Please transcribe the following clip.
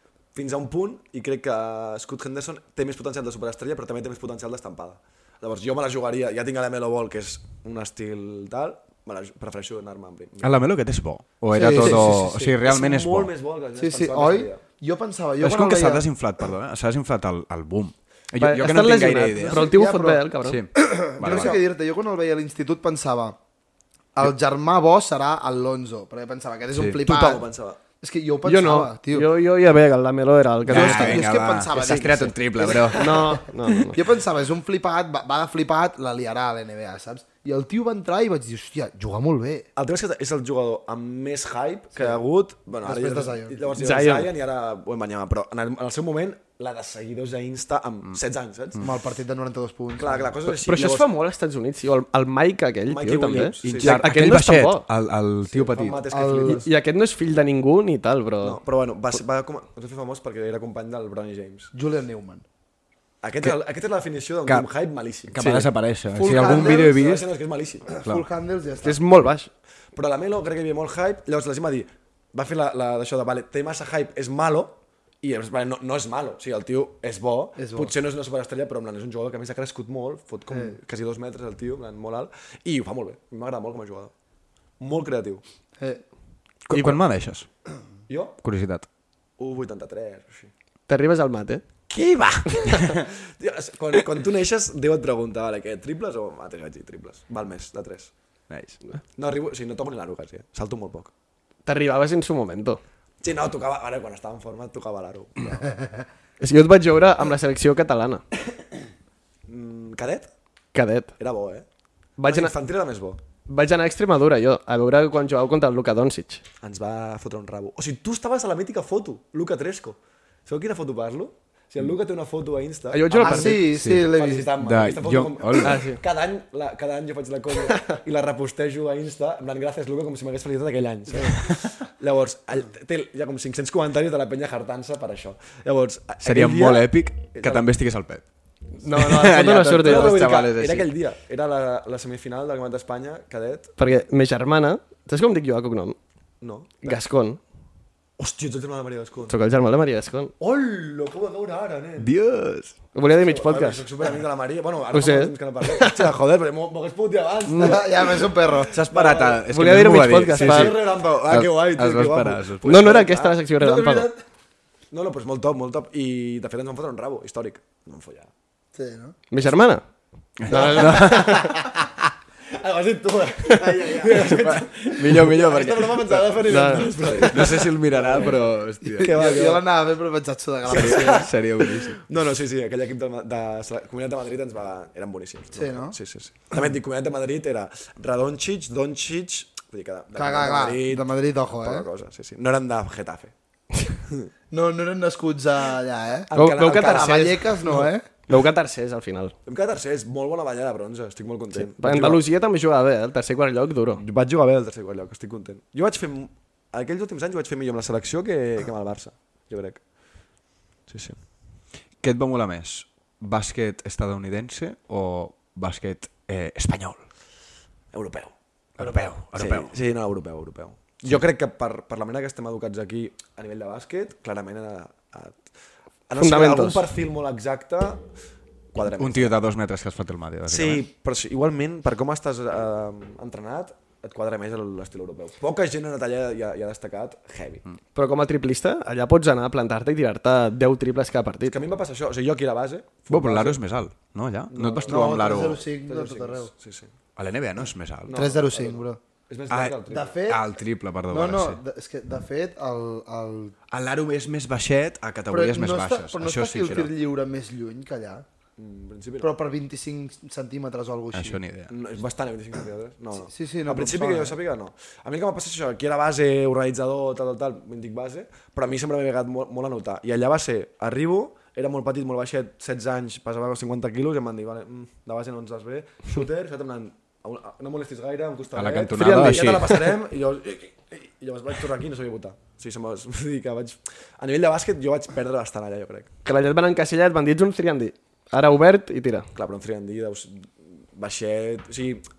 fins a un punt i crec que Scott Henderson té més potencial de superestrella però també té més potencial d'estampada. Llavors jo me la jugaria, ja tinc la Melo Ball, que és un estil tal, me la, ju- prefereixo anar-me amb Brim. El Lamelo aquest és bo. O era Sí, tot... sí, o... sí, sí, sí. o sigui, realment és, és bo. molt més bo que Sí, sí, oi? Jo pensava... Jo és quan com el que s'ha veia- desinflat, perdó, eh? s'ha desinflat el, el boom. Jo, Va, jo que ha no en estat tinc gaire lesionat, idea. Però el tio Ja, ho fot però- bé, el cabró. Sí. jo Vale, no sé vale. què dir-te, jo quan el veia a l'institut pensava el germà bo serà Alonso, perquè pensava que és un Sí, flipat. tothom ho pensava. És que jo ho Jo pensava, no, tio. jo, jo ja veig, el Lamelo era el que... Jo no és estava. que- jo és que pensava, S'ha dic, estrenat sí. un triple, bro. No, no, no. no. Jo pensava, és un flipat, va, va de flipat, la liarà a l'NBA, saps? I el tio va entrar i vaig dir, hòstia, juga molt bé. El tema és que és el jugador amb més hype que hi ha hagut. Bueno, ara Després ja- de Zion. i Llavors hi ha Zion. Zion. i ara Wembanyama, però en el, en el seu moment la de seguidors a Insta Mm. amb 16 anys, saps? Amb el partit de 92 punts. Clar, clar, coses així. Però això es fa molt als Estats Units, tio. El, el Mike aquell, Mikey tio, també. Williams, sí, sí. Ja- Aquell no és tan bo. el, el tio petit. Mateix que El- el... I, I aquest no és fill de ningú ni tal, però... No, però bueno, va, ser- va, com, es va fer famós perquè era company del Bronny James. Julian Newman. Aquest, que, aquesta és la definició d'un que- que, hype malíssim. Que va desaparèixer. eh. Full Si algun handles, vídeo he Sí, la vist... gent és que és malíssim. Full handles ja Que està. és molt baix. Però la Melo crec que hi havia molt hype, llavors la gent va dir, va fer la, la d'això de, vale, té massa hype, és malo, i és, vale, no, no és malo, o sigui, el tio és bo, És bo. potser no és una superestrella, però en plan, és un jugador que a més ha crescut molt, fot com eh. quasi dos metres el tio, en plan, molt alt, i ho fa molt bé, m'agrada molt com a jugador. Molt creatiu. Eh, Qu- Quan me la deixes? Jo, Curiositat. 1,83, o així. T'arribes al mat, eh? Qui va? Tio, és- quan, quan tu neixes, Déu et pregunta, vale, què, triples o... Ah, vaig dir triples, val més, de 3. Nice. No arribo, o sigui, no toco ni l'aro, quasi, eh? salto molt poc. T'arribaves en su momento. Sí, no, tocava, ara quan estava en forma tocava l'aro. però- És que jo et vaig veure amb la selecció catalana. Mm, cadet? Cadet. Era bo, eh? Vaig Vaig anar- infantil era més bo. Vaig anar a Extremadura, jo, a veure quan jugava contra el Luka Doncic. Ens va fotre un rabo. O sigui, tu estaves a la mítica foto, Luca Tresco. Sabeu quina foto parlo? O sigui, el Luca té una foto a Insta. Ah, jo vaig veure el ah, partit. sí, sí, Sí. l'he vist. Felicitant-me. De- Aquesta foto jo- com- hola. Ah, sí. Cada any, la, cada any jo faig la colla i la repostejo a Insta, en plan, gràcies, Luca, com si m'hagués felicitat aquell any. saps? Llavors, el, té ja com 500 comentaris de la penya jartant-se per això. Llavors, a- Seria aquell dia- molt èpic que Era- també estigués al Pep. No, no, la foto no surt jo. No, però vull dir que xavales així. Era aquell dia, era la, la semifinal del Campionat d'Espanya, cadet, Perquè ma germana... Saps com dic jo a cognom? no. Gascon. Hòstia, ets el germà de Maria Gascón. Sóc el germà de Maria Gascon. Hola, com ho va eh? veure ara, nen? Dios! Ho volia dir mig Bueno, podcast. Soc superamic pues, de la Maria. Bueno, Ho ara Pues sé. fa molt temps que no parlem. Hòstia, joder, però m'ho m'ho hagués pogut dir abans. Ja, ja, és un perro. S'ha esperat a... és que Volia dir-ho ningú ho mig va dir. podcast, Sí, va. sí. Sí, relámpago. Ah, que guai, tio, Es va que guapo. esperar. es va esperar. No, no era aquesta la secció de Relámpago. No, no, però és molt top, molt top. I de fet ens van fotre un rabo, històric. No em follar. Sí, no? Ma germana? No, no, no. Ah, vas ser tu, eh? Ai, ai, ai. Millor, millor, Aquesta perquè... broma pensava de fer-hi després, però... No sé si el mirarà, però... Hòstia, Que va, Jo, que jo va. l'anava fent, però vaig aixudar que la seria, seria boníssim. No, no, sí, sí, aquell equip de, de, de la Comunitat de Madrid ens va... Eren boníssims. Sí, no? Sí, sí, sí. També et dic, Comunitat de Madrid era Radončić, Dončić... Vull dir que de, de, Clar, clar, clar. De Madrid, ojo, Poca eh? cosa, sí, sí. No eren de Getafe. No, no eren nascuts allà, eh? Veu- Cala- Veu que A tercers. Vallecas no, eh? Veu que tercers, al final. Hem quedat tercers, molt bona ballada de bronze, estic molt content. Va, Andalusia també jugava bé, eh? el tercer quart lloc, duro. Jo vaig jugar bé al tercer quart lloc, estic content. Jo vaig fer... m- Aquells últims anys ho vaig fer millor amb la selecció que, que amb el Barça, jo crec. Sí, sí. Què et va molar més? Bàsquet estadounidense o bàsquet eh, espanyol? Europeu. Europeu, europeu. Sí, sí no, europeu, europeu. Jo crec que per, per la manera que estem educats aquí a nivell de bàsquet, clarament a, a, a no ser Fundamentos. algun perfil molt exacte, quadra Un eh? més. tio de dos metres que es fot el mate, bàsicament. Sí, però sí, igualment, per com estàs eh, entrenat, et quadra més el- l'estil europeu. Poca gent en allà hi ha, hi ha destacat heavy. Mm. Però com a triplista, allà pots anar a plantar-te i tirar-te 10 triples cada Que partit. a mi em va passar això, o sigui, jo aquí a la base... Bo, però l'aro és més alt, no, allà? No, et vas trobar No, amb l'aro... 305 de tot arreu. Sí, sí. A la NBA no és més alt. 305, bro. És més Ah, llarg que el De triple. fet... Ah, el triple, perdó. No, vale, no, sí. de- és que de fet el, el... A l'aro és més baixet, a categories més no baixes. Està, però no això està sí aquí que el era. tir lliure més lluny que allà, En principi no. però per 25 centímetres o alguna cosa així. Això ni idea. No, és bastant, eh, 25 centímetres? No, no. Sí, sí, no, però em Al principi sona, que jo eh? sàpiga, no. A mi el que m'ha passat és això, aquí era base, organitzador, tal, tal, tal, em dic base, però a mi sempre m'ha agradat molt, molt a notar. I allà va ser, arribo, era molt petit, molt baixet, 16 anys, pesava 50 quilos, i em van dir, vale, mm, de base no ens vas bé, shooter, això t'anant, no molestis gaire, un costadet, A la cantonada, friendly, així. ja te la passarem, i llavors, i, i, i llavors vaig tornar aquí i no sabia votar. O sigui, se'm va, vull dir que vaig... A nivell de bàsquet jo vaig perdre bastant allà, jo crec. Que la llet van encasellar, et van dir, ets un triandi. Ara obert i tira. Clar, però en 3 deus baixet... O sigui,